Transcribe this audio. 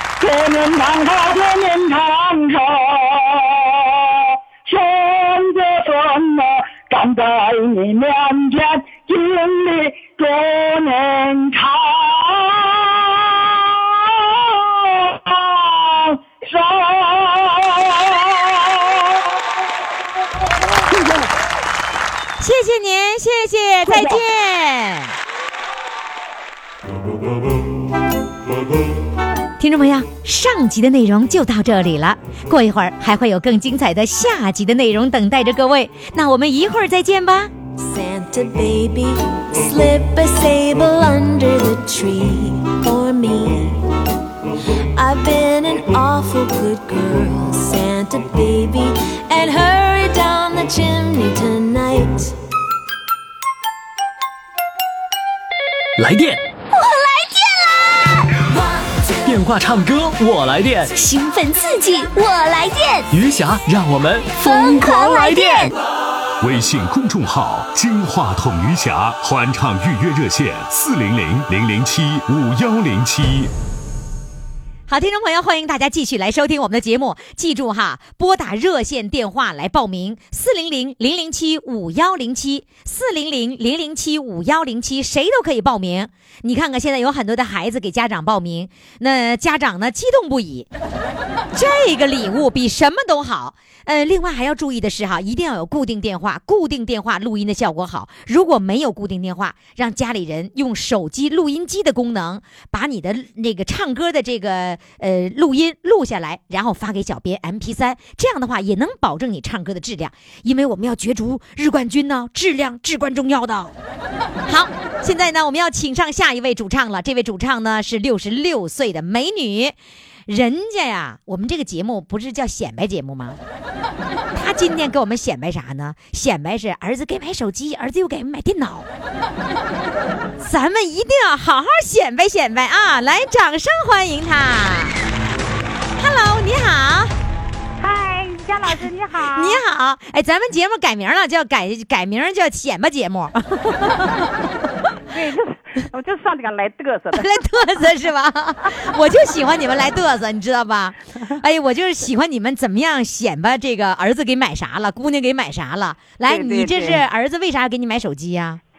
祝您长寿，祝您长寿。孙子孙儿站在你面前，敬礼祝您长寿。谢谢您，谢谢，再见。听众朋友，上集的内容就到这里了，过一会儿还会有更精彩的下集的内容等待着各位，那我们一会儿再见吧。 Santa baby, slip a sable under the tree for me. I've been an awful good girl, Santa baby, and hurry down the chimney tonight. 来电。 One 话唱歌我来电，兴奋刺激，我来电，余霞让我们疯狂来电！微信公众号“金话筒余霞”欢唱预约热线：四零零零零七五幺零七。好，听众朋友，欢迎大家继续来收听我们的节目。记住哈，拨打热线电话来报名：四零零零零七五幺零七，四零零零零七五幺零七，谁都可以报名。你看看，现在有很多的孩子给家长报名，那家长呢激动不已。这个礼物比什么都好。呃，另外还要注意的是哈，一定要有固定电话，固定电话录音的效果好。如果没有固定电话，让家里人用手机录音机的功能，把你的那个唱歌的这个呃录音录下来，然后发给小编 M P 三。这样的话也能保证你唱歌的质量，因为我们要角逐日冠军呢、质量至关重要的。好，现在呢，我们要请上下一位主唱了。这位主唱呢是六十六岁的美女，人家呀，我们这个节目不是叫显摆节目吗？她今天给我们显摆啥呢？显摆是儿子给买手机，儿子又给买电脑。咱们一定要好好显摆显摆啊！来，掌声欢迎她。Hello，你好。嗨，于佳老师你好，你好，哎，咱们节目改名了，叫改改名儿叫显摆节目，对，就是我就上这个来嘚瑟的，来嘚瑟是吧？我就喜欢你们来嘚瑟，你知道吧？哎呀，我就是喜欢你们怎么样显摆这个儿子给买啥了，姑娘给买啥了。来，对对你这是对儿子为啥给你买手机呀、